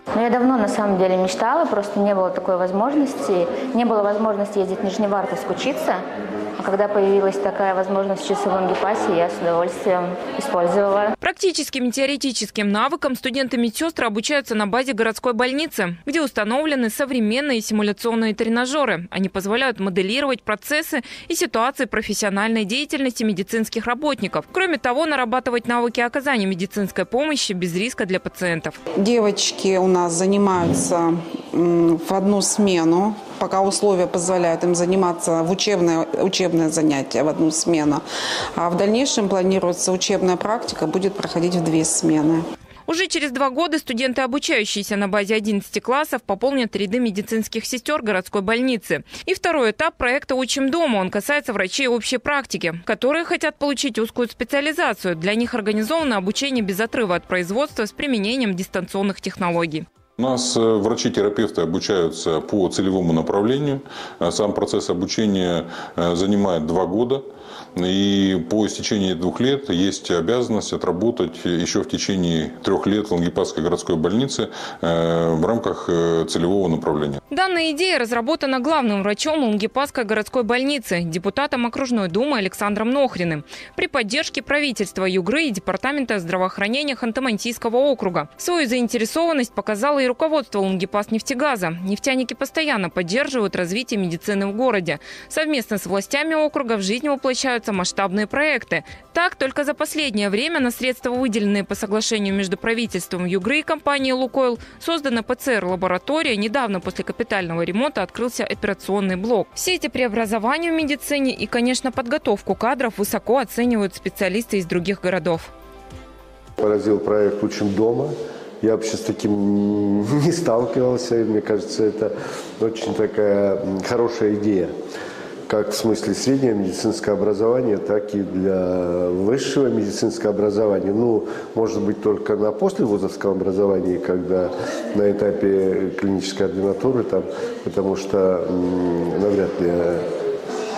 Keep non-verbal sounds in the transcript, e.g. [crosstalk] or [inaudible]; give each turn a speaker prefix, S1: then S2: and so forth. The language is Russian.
S1: Но я давно на самом деле мечтала, просто не было такой возможности. Не было возможности ездить в Нижневартовск учиться. А когда появилась такая возможность учиться в Лангепасе, я с удовольствием использовала.
S2: Практическим и теоретическим навыкам студенты медсестры обучаются на базе городской больницы, где установлены современные симуляционные тренажеры. Они позволяют моделировать процессы и ситуации профессиональной деятельности медицинских работников. Кроме того, нарабатывать навыки оказания медицинской помощи без риска для пациентов.
S3: Девочки у нас занимаются в одну смену, пока условия позволяют им заниматься в учебное, учебное занятие в одну смену. А в дальнейшем планируется учебная практика будет проходить в две смены.
S2: Уже через два года студенты, обучающиеся на базе 11 классов, пополнят ряды медицинских сестер городской больницы. И второй этап проекта «Учим дома». Он касается врачей общей практики, которые хотят получить узкую специализацию. Для них организовано обучение без отрыва от производства с применением дистанционных технологий.
S4: У нас э, врачи-терапевты обучаются по целевому направлению. Э, сам процесс обучения э, занимает два года. И по истечении двух лет есть обязанность отработать еще в течение трех лет в Лангепасской городской больнице в рамках целевого направления.
S2: Данная идея разработана главным врачом Лангепасской городской больницы, депутатом окружной думы Александром Нохриным, при поддержке правительства Югры и Департамента здравоохранения Ханты-Мансийского округа. Свою заинтересованность показала и руководство Лунгипас нефтегаза. Нефтяники постоянно поддерживают развитие медицины в городе. Совместно с властями округа в жизнь воплощаются масштабные проекты. Так, только за последнее время на средства, выделенные по соглашению между правительством Югры и компанией «Лукойл», создана ПЦР-лаборатория. Недавно после капитального ремонта открылся операционный блок. Все эти преобразования в медицине и, конечно, подготовку кадров высоко оценивают специалисты из других городов.
S5: Поразил проект «Учим дома». Я вообще с таким [laughs] не сталкивался, и мне кажется, это очень такая хорошая идея как в смысле среднего медицинского образования, так и для высшего медицинского образования. Ну, может быть, только на послевузовском образовании, когда на этапе клинической ординатуры, там, потому что навряд ли